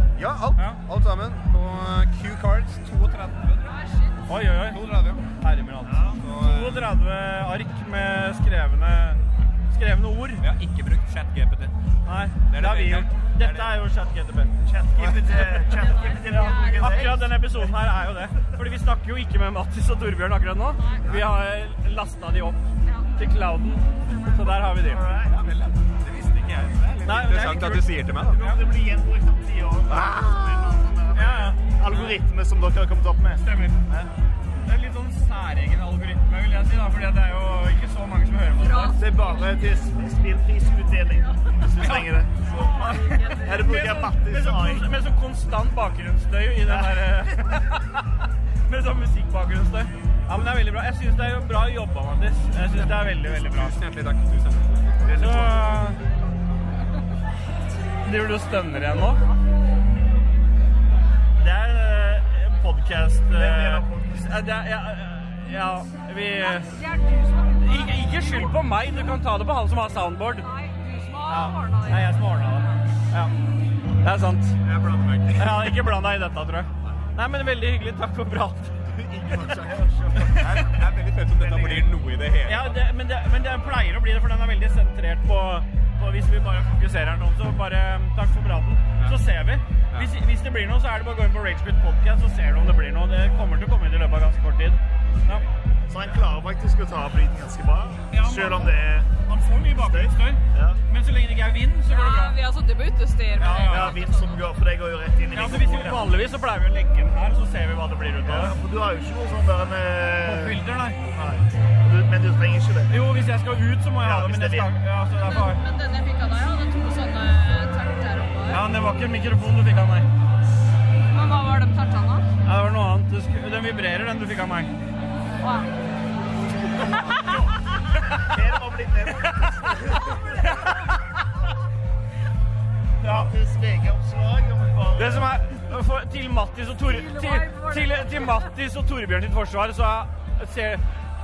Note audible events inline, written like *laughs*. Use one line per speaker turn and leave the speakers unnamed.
Ja, alt, alt sammen. På eh, Q Cards 32.
Oi, oi, oi.
32, ja. eh,
Herre min hatt. 32 ark med skrevne, eh, skrevne ord.
Vi har ikke brukt ChatGPT.
Nei,
Det er
det
det
har vi gjort.
bedre.
Dette er jo ChatGTP. *laughs* Akkurat denne episoden her er jo det. Fordi vi snakker jo ikke med Mattis og Torbjørn akkurat nå. Vi har lasta de opp til clouden. Så der har vi de.
Det visste ikke jeg. Det er litt interessant at du sier til meg, da.
Det blir gjenbrukt om ti år. Ah! Algoritme som dere har kommet opp med.
Stemmer. Det er litt sånn særegen algoritme, vil jeg si, da. Fordi det er jo ikke så mange som hører på det.
Det er bare til spillprisutdeling hvis du trenger
*laughs*
det. Ja, det bruker jeg
Med
Mattis
sånn-
AI.
Med sånn konstant bakgrunnsstøy i den derre *laughs* Med sånn musikkbakgrunnsstøy. Ja, men det er veldig bra. Jeg syns det er jo bra jobba, Mattis. Jeg synes det er veldig, veldig bra. Tusen
hjertelig takk. Tusen hjertelig
Så Driver du og stønner igjen nå? Det er eh, en podkast Det er ja, eh, ja, vi ikke, ikke skyld på meg. Du kan ta det på han som har soundboard. Det er jeg som har ordna det. Ja. Det er sant. Jeg blander meg ikke. Ja, ikke bland deg i dette, tror jeg. Nei, men veldig hyggelig. Takk for praten.
Det er, det er veldig fett om dette blir noe i det hele.
Ja, det, men, det, men det pleier å bli det, for den er veldig sentrert på, på Hvis vi bare fokuserer den om, så bare mm, Takk for praten. Så ser vi. Hvis, hvis det blir noe, så er det bare å gå inn på Ragebit Podcast, så ser du om det blir noe. Det kommer til å komme inn i løpet av ganske kort tid.
Så han klarer faktisk å ta opp lyden ganske bra,
Ja, han-
selv om det er
Han får mye bakgrunnsstøy,
Ja.
men så lenge det ikke er vind, så går det bra.
vi har sittet på utestyr. men-
Ja, vind som går, for det går jo rett inn i
Ja, så hvis vi
mikrofonen.
Vanligvis så pleier vi å legge den her, så ser vi hva det blir ut av
Ja,
det.
for du har jo ikke noe sånn der en eh,
Filter,
*laughs*
nei.
du, Men du trenger ikke det.
Jo, hvis jeg skal ut, så må jeg
Ja,
ha det
hvis
med
det er
neste gang. Ja, så det er bare...
Men den jeg fikk av deg, hadde to sånne eh, tert der oppe.
ja, men det var ikke en mikrofon du fikk av meg.
Men hva var de tertene?
Ja, det var noe annet. Det sku- Den vibrerer, den du fikk av meg.
Wow.
Mer om litt mer om gratis VG-oppslag om bare
Det som er for, Til Mattis og Tor... Til, til, til Mattis og Torbjørn sitt forsvar, så er- ser